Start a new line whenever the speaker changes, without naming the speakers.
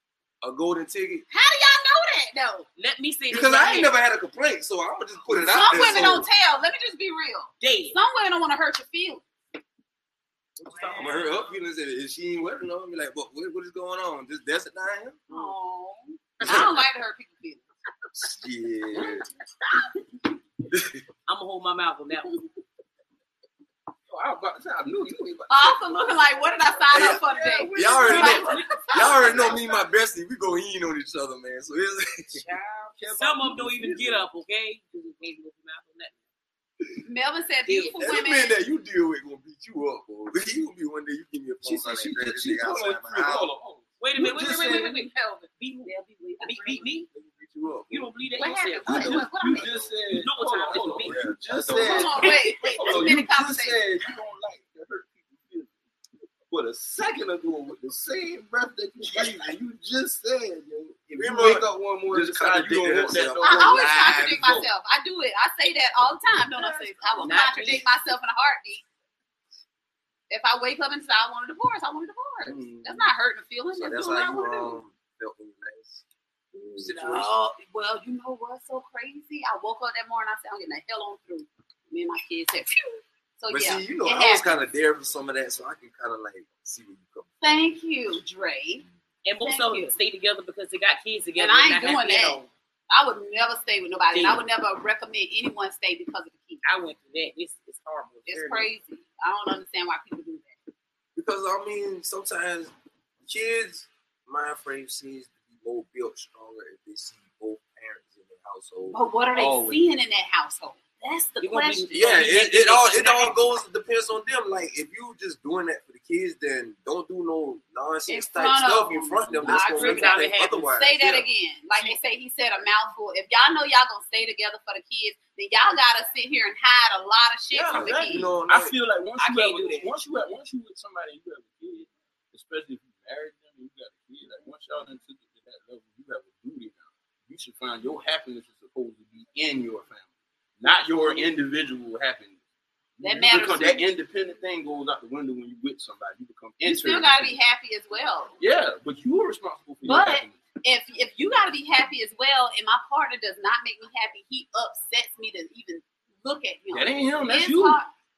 a golden ticket,
How do y'all know that though?
Let me say this.
because
right
I ain't
here.
never had a complaint, so I'm gonna just put it out
Some
there.
women
so-
don't tell. Let me just be real.
Dead.
Some women don't want to hurt your feelings.
I'm gonna hurry up. You know, say if she ain't working on, be like, what, what, what is going on? Just that's it, him.
Oh, I don't like to hurt people's feelings.
Yeah.
I'm gonna hold my mouth on that one.
Oh, I, was about to say, I knew you. ain't about to
Also, looking like, what did I sign up for today?
Y'all already know.
Like,
Y'all already know me, and my bestie. We go in on each other, man. So it's
Some of them don't even get up, okay? Just made me hold my mouth on that.
Melvin said beautiful
every
women.
man that you deal with gonna beat you up, boy. You gonna be one day you give me a
She
phone call.
said she
like, "Baby,
did. She
nigga
told
outside
her
my
three
house,
all
Wait a minute, wait,
just
wait,
said-
wait, wait, wait, wait, Melvin. Beat who? Beat, beat me?
they gonna beat you up.
You don't believe that
What happened?
yourself?
What, what, what I
You
mean?
just said.
You know what
hold
time
on,
it
hold on.
be.
You just
I don't
Hold
said.
on, wait, wait. This has
hold on, Oh, you
been a
just said
conversation.
you don't like to hurt people's feelings. But a second ago, with the same breath that you breathe, and you just said, yo, if you
Remember,
wake up one morning,
just
decide you don't
contradicted herself.
want that
I
no more.
always
Live
contradict
vote.
myself. I do it. I say that all the time. Don't I say I will
Not
contradict myself in a heartbeat. If I wake up and say I want a divorce, I want a divorce.
Mm.
That's not hurting the feelings.
So
that's
that's
doing what I
how you
want to do.
um felt in the last situation.
Oh, well, you know what's so crazy? I woke up that morning. I said, I'm getting the hell on through. Me and my kids said, phew. So,
But
yeah.
see, you know,
it
I
happened.
was kind of there for some of that, so I can kind of like see where you come.
Thank you, Dre.
And most
Thank
of
you.
them stay together because they got kids together.
And I
not
ain't
happy
doing
at
that.
all.
I would never stay with nobody. And I
Damn.
would never recommend anyone stay because of the kids.
I went through that. It's, it's horrible.
It's
Very
crazy. I don't understand why people do that.
Because I mean, sometimes kids' mind frame seems to be more built stronger if they see both parents in the household.
But what are they
Always.
seeing in that household? That's the
You gonna be-
question.
Yeah, it, it all it all goes depends on them. Like if you just doing that for the kids, then don't do no
In
nonsense type
front of
stuff in
them.
front of them.
I
That's
agree
gonna make
with
them think
y'all.
otherwise.
Say that
Yeah.
again. Like they say, he said a mouthful. If y'all know y'all gonna stay together for the kids, then y'all gotta sit here and hide a lot of shit
Yeah,
from the kids.
You
exactly.
know,
I
like,
feel like once
I can't
you
do
have a-
that.
once you have, once you with somebody you have a kid, especially if you married them and you got a kid. Like once y'all done took it to that level, you have a duty now. You should find your happiness is supposed to be in your family, not your individual happiness.
That
You
matters
become-
too.
that independent thing goes out the window when you with somebody. You become
You still gotta be happy as well.
Yeah, but you are responsible for your
But-
happiness.
If if you gotta be happy as well, and my partner does not make me happy, he upsets me to even look at him.
That ain't him. That's
It's
you.
hard-